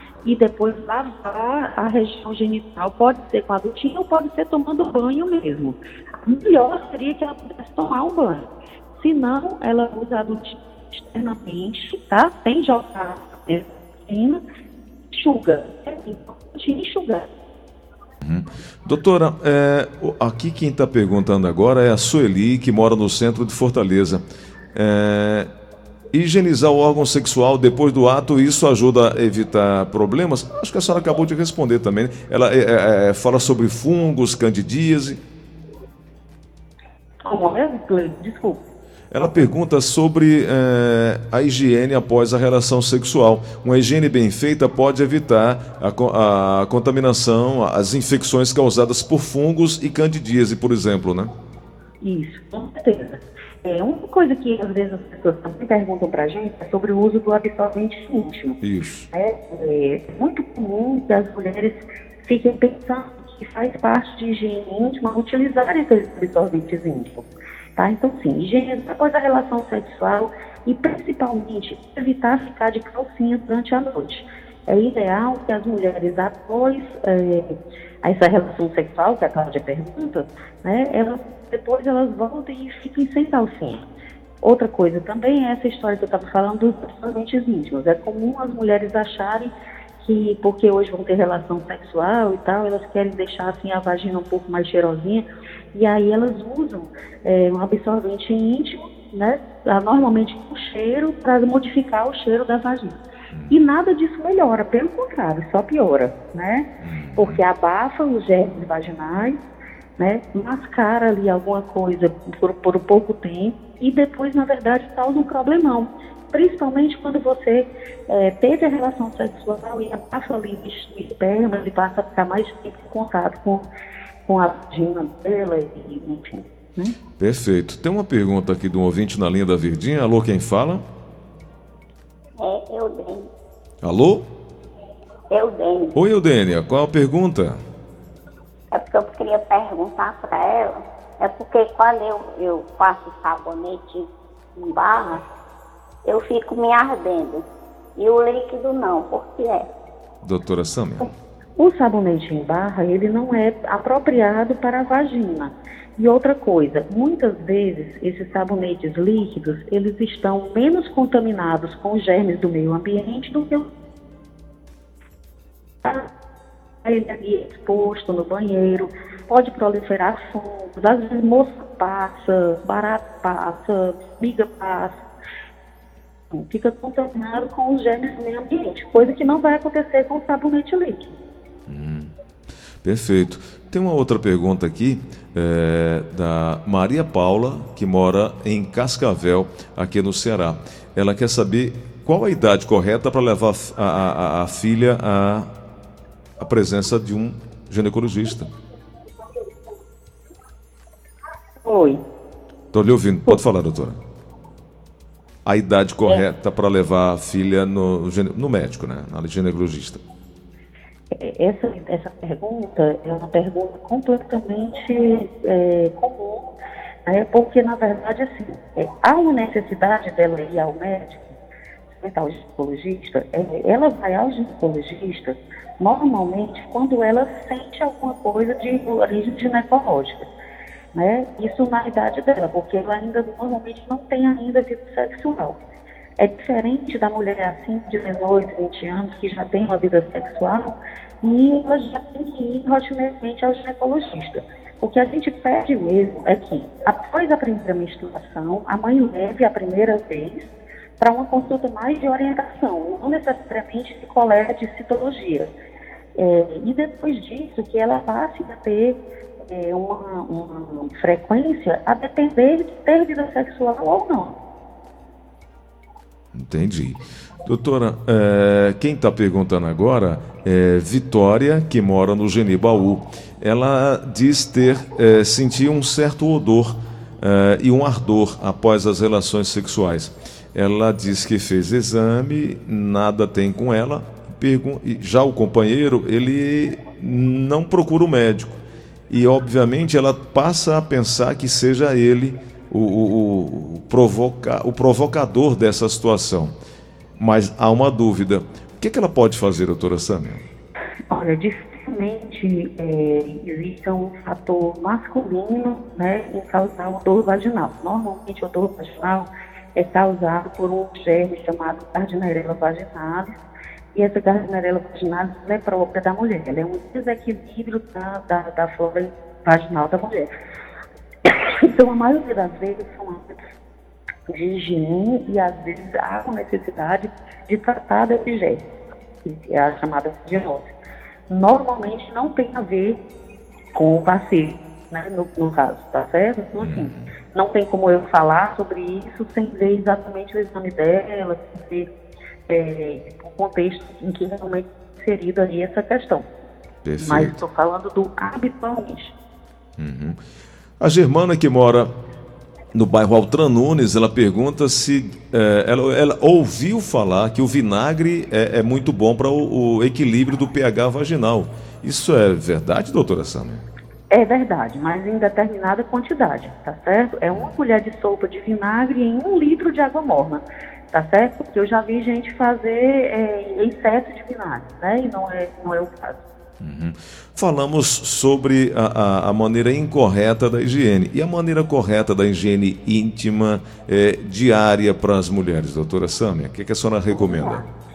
e depois lavar a região genital. Pode ser com a dutinha ou pode ser tomando banho mesmo. Melhor seria que ela pudesse tomar um banho. Se não, ela usa a dutinha externamente, tá? Sem jogar cima, enxuga. É importante enxugar. Uhum. Doutora, é, aqui quem está perguntando agora é a Sueli, que mora no centro de Fortaleza. É, higienizar o órgão sexual depois do ato, isso ajuda a evitar problemas? Acho que a senhora acabou de responder também. Ela é, é, é fala sobre fungos, candidíase. Como é? Desculpa. Ela pergunta sobre é, a higiene após a relação sexual. Uma higiene bem feita pode evitar a, a contaminação, as infecções causadas por fungos e candidíase, por exemplo, né? Isso, com certeza. É, uma coisa que às vezes as pessoas também perguntam para a gente é sobre o uso do absorvente íntimo. Isso. É, é muito comum que as mulheres fiquem pensando que faz parte de higiene íntima utilizar esses absorventes íntimos. Tá? Então, sim, higiene após a relação sexual e principalmente evitar ficar de calcinha durante a noite. É ideal que as mulheres, após é, essa relação sexual, que a Cláudia pergunta, né, elas depois elas voltem e fiquem sem calcinha. Outra coisa também é essa história que eu estava falando dos absorventes íntimos. É comum as mulheres acharem que porque hoje vão ter relação sexual e tal, elas querem deixar assim a vagina um pouco mais cheirosinha e aí elas usam é, um absorvente íntimo, né, normalmente com cheiro para modificar o cheiro da vagina. E nada disso melhora, pelo contrário, só piora, né? Porque abafa os germes vaginais, né, mascara ali alguma coisa por, por pouco tempo e depois, na verdade, causa um problemão. Principalmente quando você é, teve a relação sexual e passa ali o esperma e passa a ficar mais tempo em contato com, com a vagina dela e enfim. Né? Perfeito. Tem uma pergunta aqui de um ouvinte na linha da Verdinha. Alô, quem fala? É Eudênia. Alô? Eudênia. Oi, Eudênia. Qual a pergunta? É porque eu queria perguntar para ela, é porque quando eu, eu faço sabonete em barra, eu fico me ardendo. E o líquido não, por que é? Doutora Samia. O sabonete em barra, ele não é apropriado para a vagina. E outra coisa, muitas vezes esses sabonetes líquidos, eles estão menos contaminados com os germes do meio ambiente do que o ele ali exposto no banheiro, pode proliferar fungos, às vezes mosca passa, barato passa, miga passa. Fica contaminado com os germes do meio ambiente, coisa que não vai acontecer com o sabonete líquido. Perfeito. Tem uma outra pergunta aqui é, da Maria Paula, que mora em Cascavel, aqui no Ceará. Ela quer saber qual a idade correta para levar a, a, a filha a presença de um ginecologista. Oi. Estou lhe ouvindo. Pode falar, doutora. a idade correta é. para levar a filha no, no médico, né? Na ginecologista? Essa, essa pergunta é uma pergunta completamente é, comum, né? porque, na verdade, assim, é, há uma necessidade dela ir ao médico, ao ginecologista, é, ela vai ao ginecologista normalmente quando ela sente alguma coisa de origem ginecológica. Né? Isso na idade dela, porque ela ainda normalmente não tem ainda vida sexual. É diferente da mulher assim de 18, 20 anos que já tem uma vida sexual e ela já tem que ir rotineiramente ao ginecologista. O que a gente pede mesmo é que, após a primeira menstruação, a mãe leve a primeira vez para uma consulta mais de orientação, não necessariamente de coleta de citologia. É, e depois disso, que ela passe a ter é, uma, uma, frequência a depender de ter vida sexual ou não. Entendi. Doutora, é, quem está perguntando agora é Vitória, que mora no Genibaú. Ela diz ter é, um certo odor é, e um ardor após as relações sexuais. Ela diz que fez exame, nada tem com ela. Já o companheiro, ele não procura o médico e, obviamente, ela passa a pensar que seja ele o, o, provoca, o provocador dessa situação. Mas há uma dúvida. O que, é que ela pode fazer, doutora Sâmia? Olha, dificilmente é, existe um fator masculino né, em causar o dor vaginal. Normalmente, o dor vaginal é causado por um germe chamado Gardnerella vaginalis, e essa Gardnerella vaginalis é própria da mulher. Ela é um desequilíbrio da, da, da flora vaginal da mulher. Então, a maioria das vezes são hábitos de higiene e às vezes há uma necessidade de tratar desse germe, que é a chamada vaginose. Normalmente não tem a ver com o passeio, né, no, no caso, tá certo? Então, assim, uhum. não tem como eu falar sobre isso sem ver exatamente o exame dela, sem ver é, o contexto em que realmente é inserido ali essa questão. Perfeito. Mas estou falando do habitualmente. Uhum. A Germana que mora no bairro Altran Nunes, ela pergunta se é, ela, ela, ouviu falar que o vinagre é, é muito bom para o, o, equilíbrio do pH vaginal. Isso é verdade, doutora Sama? É verdade, mas em determinada quantidade, tá certo? É uma colher de sopa de vinagre em um litro de água morna tá certo? Porque eu já vi gente fazer é, excesso de vinagre, né? E não é, não é o caso. Uhum. Falamos sobre a, a, a, maneira incorreta da higiene. E a maneira correta da higiene íntima é, diária para as mulheres, doutora Sâmia? O que, que a senhora recomenda?